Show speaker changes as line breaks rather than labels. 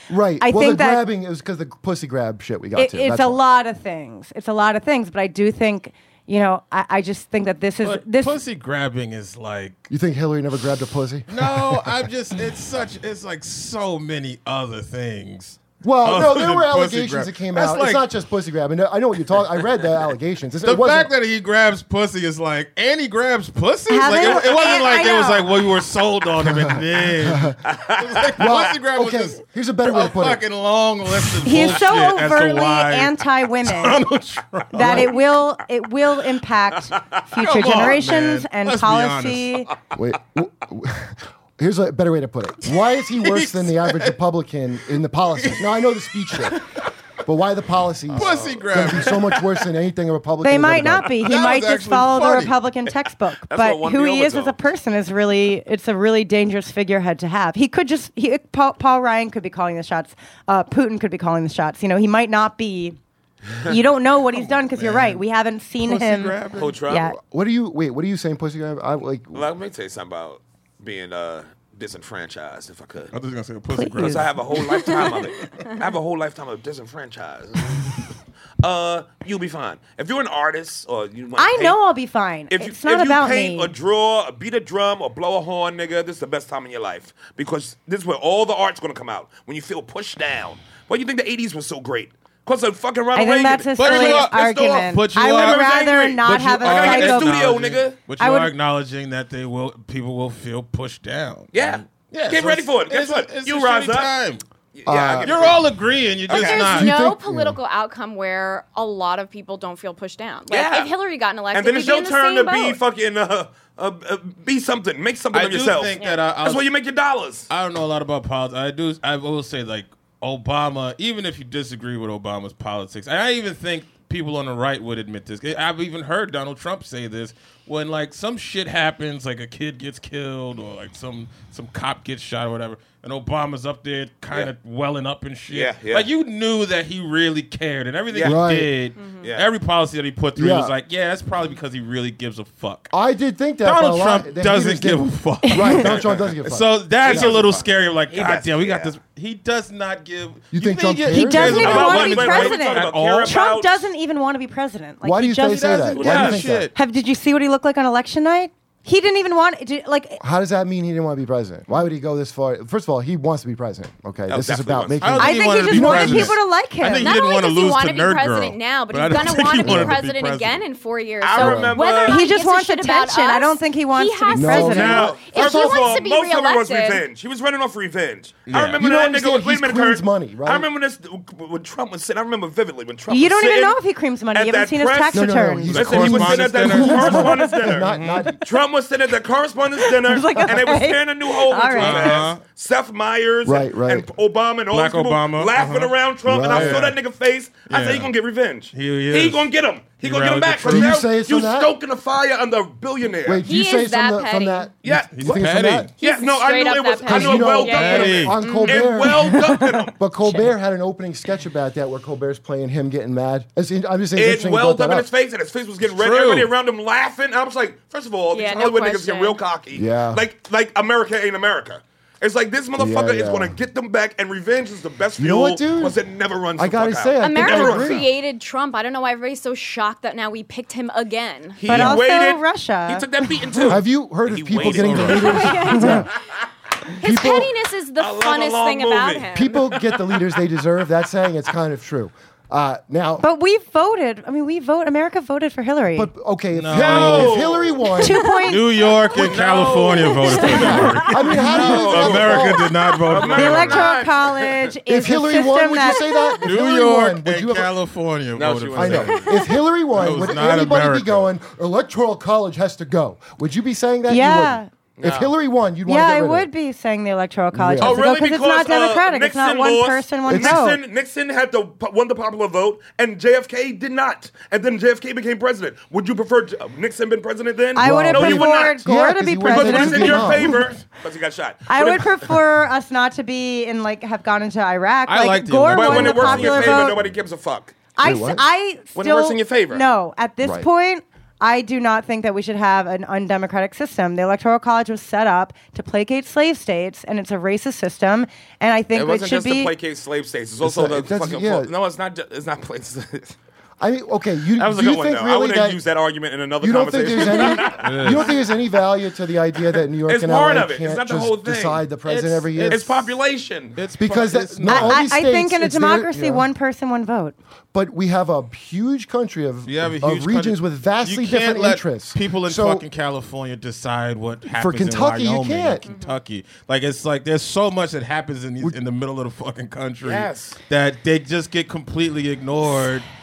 right.
I
well,
think
the
that
grabbing it was because the pussy grab shit we got
it,
to.
it's
That's
a
all.
lot of things. It's a lot of things, but I do think, you know, I, I just think that this is
but
this
pussy grabbing is like
You think Hillary never grabbed a pussy?
no. I'm just it's such it's like so many other things.
Well, no,
Other
there
than
were
pussy
allegations
grab.
that came
That's
out.
like-
it's not just pussy grabbing. I know what you're talking. I read the allegations. It's,
The
it wasn't-
fact that he grabs pussy is like, and he grabs pussy.
Have
Like, it,
it-
it wasn't
and I
like it was
know.
like, well, you were sold on him, and then it was like, pussy grab was
okay,
just
here's a better way to put it.
fucking long list of
He's
bullshit
so
as to
overtly
why
anti-women
Donald Trump-
that it will it will impact future
Come on,
generations
man.
and
Let's be
policy.
Wait. w- w- Here's a better way to put it. Why is he worse than the average Republican in the policies? Now I know the speech shit, but why the policies?
Pussy
Gonna be
grab.
so much worse than anything a Republican.
They
has
might
ever done.
not be. He
That
might
was
just
actually
follow the
funny.
Republican textbook.
what
but
won
who
me
he
over
is
to
as a
him.
person is really it's a really dangerous figurehead to have. He could just he Paul, Paul Ryan could be calling the shots. Uh, Putin could be calling the shots. You know, he might not be you don't know what
Oh,
he's done because you're right. We haven't seen him.
Who Trump?
Yeah.
What do you wait? What are you saying, pussy grab? I like.
Let me tell you something about being uh, disenfranchised, if I could.
I
Uh,
was just gonna say a pussy
Please.
Because I have a whole lifetime of it. I have a whole lifetime of disenfranchised. uh, you'll be fine. If you're an artist or you want
I know I'll be fine.
If you,
it's not
if you
about
paint
me.
or draw, or beat a drum, or blow a horn, nigga, this is the best time in your life because this is where all the art's gonna come out when you feel pushed down. Why you think the '80s was so great? Cause a fucking Ronald
I
Reagan.
think that's a
But you
silly
are-
Pissed off.
argument.
But you
I would
are-
rather
Angry.
not
But you
have a
are
I gotta get in
psycho.
the studio,
acknowledging-
nigga.
But you
I would-
are acknowledging that they will, people will feel pushed down.
Yeah.
And-
Get
so
ready
it's-
for it. Guess
it's a-
what?
it's
You
a
rise
shitty
up.
time.
Yeah, I get it.
You're all agreeing. You're just
There's
not.
You
no
think-
political outcome where a lot of people don't feel pushed down. Like,
Yeah.
If Hillary gotten elected,
and then
we'd
it's
be
your
in the
turn to
same
be
boat.
fucking uh, uh, uh, be something, make something
I
of
do
yourself.
think that I- I
That's
was-
where you make your dollars.
I don't know a lot about politics. I do. I will say like Obama. Even if you disagree with Obama's politics, and I even think people on the right would admit this. I've even heard Donald Trump say this when like some shit happens, like a kid gets killed or like some some cop gets shot or whatever, and Obama's up there kind of welling up and shit.
Yeah, yeah.
Like you knew that he really cared, and everything
Yeah.
he
Right. Mm-hmm.
did,
Yeah.
every policy that he put through, he
Yeah.
was like, yeah, that's probably because he really gives a fuck.
I did think that
Donald
but a lot-
Trump
that he
doesn't
just
give
didn't-
a fuck.
Right, Donald Trump doesn't give a fuck.
So that's a little scary. Like, God
does-
damn, we got
yeah.
this. He does not give.
You think Trump
gives-
cares? He doesn't
cares
even
about
wanna
what
be
he-
president.
at
At
all?
all.
Trump
about-
doesn't even want to be president. Like
Why do
he
you
just
think say that?
doesn't-
Why
Yeah,
do you think that?
shit.
Have did you see what he looked like on election night? He didn't even want did- like
How does that mean he didn't want to be president? Why would he go this far? First of all, he wants to be president. Okay, this is
definitely
about
wants to.
making.
I don't
I think he
wanted to
just
be
wanted
president.
people to like him.
I think he
Not
didn't
only
want to
does he
lose
want
to
to be
Nerd
president
Girl,
now, but,
I
he's
don't
gonna
think he
want to be
wanted
president, again in four years.
I
so
remember-
whether or not
He just
he gives a
wants
shit about
attention.
Us,
I don't think he wants
he
to be
has
president.
Now,
first
if he
of
wants
all,
to be
most of it was
reelected-
revenge. He was running off revenge.
Yeah.
I remember
You don't
that nigga.
understand,
Was, wait
he's
a minute,
Queen's
Kurt.
money, right?
I remember this when Trump was sitting. I remember vividly when Trump.
You
was
don't even
sitting
know if he creams money.
at
You haven't
that
seen his
press-
tax
No, no, no,
return.
he's-
Listen, he was sitting at that
Correspondence dinner.
correspondence dinner.
Not, not,
Trump was sitting at the correspondence dinner,
like,
and they were
okay.
tearing a new hole into
All
his
right.
ass. Seth Meyers,
Right,
and,
right.
and Obama, and all
Uh-huh. Black
these people
Obama,
laughing
uh-huh.
around Trump, and I
Right.
saw that nigga face. I
Yeah.
said, "He gonna get revenge.
He is.
gonna get him. He,
He
gonna get him
rallied the
back." 'cause
troops.
Did you
now
say it's
you
from that?
stoking the fire on the billionaire.
wait, did you
He
say
is
from,
that
the, from
petty.
that?
yeah,
You think it's from
petty.
that?
yeah. No, I
Straight
knew
up
it was.
that
I
Because
knew
petty.
you
it
know,
well
Yeah,
done.
yeah,
in him.
yeah.
on Colbert,
And well done in him.
But Colbert had an opening sketch about that where Colbert's playing him getting mad. It's in- I'm just saying, it's
Ed
interesting you
well
brought that
done in
up.
his face, and his face was getting red.
true.
Everybody around him laughing. I was like, first of all, these
Yeah, no
Hollywood niggas
question.
get real cocky.
Yeah.
Like, like America ain't America. It's like this motherfucker
Yeah,
is
yeah.
going to get them back, and revenge is the best
You know
fuel
what, dude?
because it never runs.
I
the
gotta
fuck
say, I
out.
think
It
I
never
America
agree.
runs out.
created Trump. I don't know why everybody's so shocked that now we picked him again.
He
But also
waited.
Russia.
He took that beating too.
Have you heard of
He
people
waited.
getting the leaders? Yeah.
His
People-
pettiness is the
I love a long
funnest thing about
movie.
him.
People get the leaders they deserve. That saying, it's kind of true. Uh, now,
But we voted. I mean, we vote. America voted for Hillary.
but okay, if,
No.
Hillary, if Hillary won,
Two point.
New
Oh,
York and California voted for Hillary.
I mean, how do you? how do you-
America did not vote for
The
America-
Hillary.
Electoral College is
If Hillary
a system
won, would you
that
say that? If
New
Hillary
York
won, would you
and
have-
California
No, she
voted
wouldn't.
for
I know.
Hillary.
If Hillary won,
was
would
not
anybody
America.
be going, electoral college has to go? Would you be saying that? You
Yeah.
wouldn't. If Hillary won, you'd want
Yeah,
to get
I
rid of
would
it.
be saying the electoral college
Yeah.
has
Oh,
to
really?
go because it's not
uh,
democratic. it's not
Nixon
one
lost.
person, one
Nixon,
vote.
Nixon had the won the popular vote, and JFK did not. And then JFK became president. Would you prefer J- Nixon been president then?
I would have
no, you would not.
preferred
Yeah,
Gore to
'cause
be
he would've
Because
President
it was
president.
in your
Obama.
favor. Because he got shot.
I
But
would
it-
prefer us not to be in like have gone into Iraq.
I
like,
like the
Gore
Iraq
But
won
when
the
it works in your
popular
favor,
vote.
nobody gives a fuck.
I,
Wait,
s-
what?
I still
When it works in your favor.
No, at this
Right.
point, I do not think that we should have an undemocratic system. The Electoral College was set up to placate slave states, and it's a racist system. And I think
It wasn't
should
just
be
to placate slave states. It's also
not-
the
it doesn't-
fucking.
yeah.
No, it's not. ju- It's not places.
I mean, okay, you,
That was a
do
good
you
one,
think
though. I
really
would have
that,
used that argument in another
you don't think
conversation.
there's any you don't think there's any value to the idea that New York
It's
and
part
LA
of it. It's
can't
not the
just
whole thing.
decide the president
It's-
every year?
it's population.
It's
Because
fu-
that's
it's
not- all
I,
these
I think
states,
in a
it's their-
democracy,
yeah.
one person, one vote.
but we have a huge country of,
You have a
of
huge country.
regions with vastly
You can't
different
let
interests.
People in
so,
fucking California decide what happens
Kentucky,
in
you
Wyoming,
can't.
in Kentucky. Like it's like there's so much that happens in these, in the middle of the fucking country
Yes.
that they just get completely ignored.